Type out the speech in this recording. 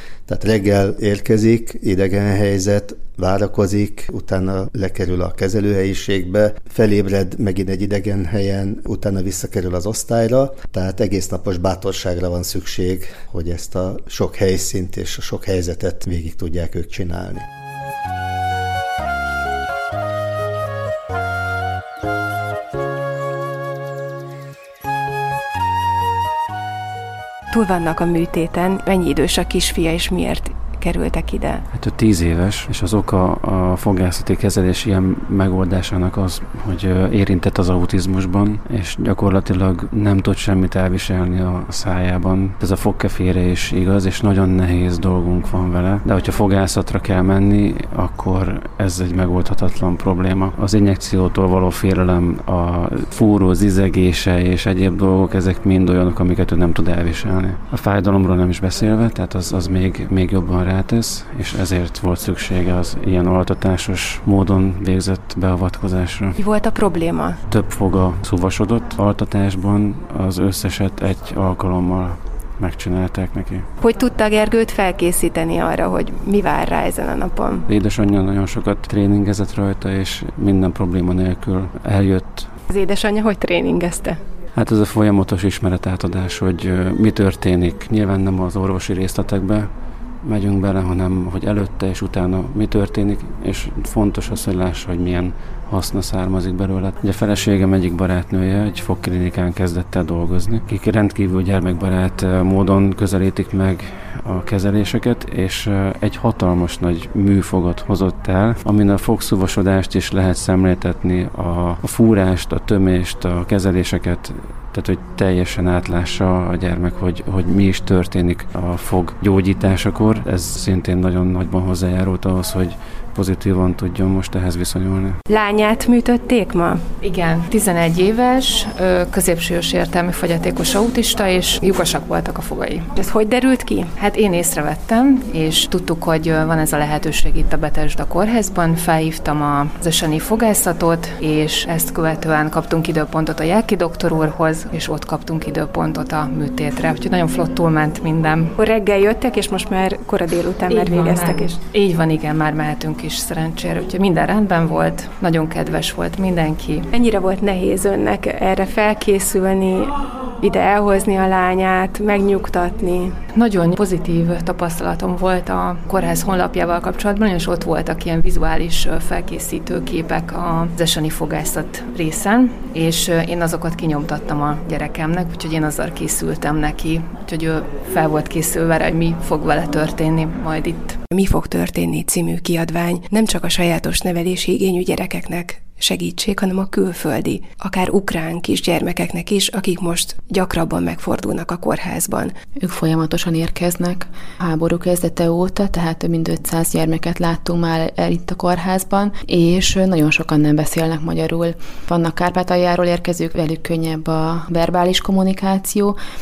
Tehát reggel érkezik, idegen helyzet, várakozik, utána lekerül a kezelőhelyiségbe, felébred megint egy idegen helyen, utána visszakerül az osztályra, tehát egész napos bátorságra van szükség, hogy ezt a sok helyszínt és a sok helyzetet végig tudják ők csinálni. Túl vannak a műtéten, mennyi idős a kisfia és miért kerültek ide? Hát ő tíz éves, és az oka a fogászati kezelés ilyen megoldásának az, hogy érintett az autizmusban, és gyakorlatilag nem tud semmit elviselni a szájában. Ez a fogkefére is igaz, és nagyon nehéz dolgunk van vele, de hogyha fogászatra kell menni, akkor ez egy megoldhatatlan probléma. Az injekciótól való félelem, a fúró zizegése és egyéb dolgok, ezek mind olyanok, amiket ő nem tud elviselni. A fájdalomról nem is beszélve, tehát az, az még, még jobban rátesz, és ezért volt szüksége az ilyen altatásos módon végzett beavatkozásra. Mi volt a probléma? Több foga szuvasodott altatásban, az összeset egy alkalommal megcsinálták neki. Hogy tudta Gergőt felkészíteni arra, hogy mi vár rá ezen a napon? Édesanyja nagyon sokat tréningezett rajta, és minden probléma nélkül eljött. Az édesanyja hogy tréningezte? Hát ez a folyamatos ismeretátadás, hogy mi történik. Nyilván nem az orvosi részletekbe, megyünk bele, hanem hogy előtte és utána mi történik, és fontos az, hogy lássa, hogy milyen haszna származik belőle. Ugye a feleségem egyik barátnője egy fogklinikán kezdett el dolgozni, akik rendkívül gyermekbarát eh, módon közelítik meg a kezeléseket, és eh, egy hatalmas nagy műfogot hozott el, amin a fogszúvasodást is lehet szemléltetni, a fúrást, a tömést, a kezeléseket tehát hogy teljesen átlássa a gyermek, hogy, hogy mi is történik a fog gyógyításakor. Ez szintén nagyon nagyban hozzájárult ahhoz, hogy pozitívan tudjon most ehhez viszonyulni. Lányát műtötték ma? Igen, 11 éves, középsős értelmi fogyatékos autista, és lyukasak voltak a fogai. Ez hogy derült ki? Hát én észrevettem, és tudtuk, hogy van ez a lehetőség itt a Betesda kórházban. Felhívtam az öseni fogászatot, és ezt követően kaptunk időpontot a Jelki doktor úrhoz, és ott kaptunk időpontot a műtétre. Úgyhogy nagyon flottul ment minden. Reggel jöttek, és most már kora délután már végeztek is. Így van, igen, már mehetünk is szerencsére, úgyhogy minden rendben volt, nagyon kedves volt mindenki. Mennyire volt nehéz önnek erre felkészülni, ide elhozni a lányát, megnyugtatni. Nagyon pozitív tapasztalatom volt a kórház honlapjával kapcsolatban, és ott voltak ilyen vizuális felkészítő képek az eseni fogászat részen, és én azokat kinyomtattam a gyerekemnek, úgyhogy én azzal készültem neki, úgyhogy ő fel volt készülve hogy mi fog vele történni majd itt. Mi fog történni című kiadvány nem csak a sajátos nevelési igényű gyerekeknek segítség, hanem a külföldi, akár ukrán kisgyermekeknek is, akik most gyakrabban megfordulnak a kórházban. Ők folyamatosan érkeznek háború kezdete óta, tehát több mint 500 gyermeket láttunk már el itt a kórházban, és nagyon sokan nem beszélnek magyarul. Vannak Kárpátaljáról érkezők, velük könnyebb a verbális kommunikáció,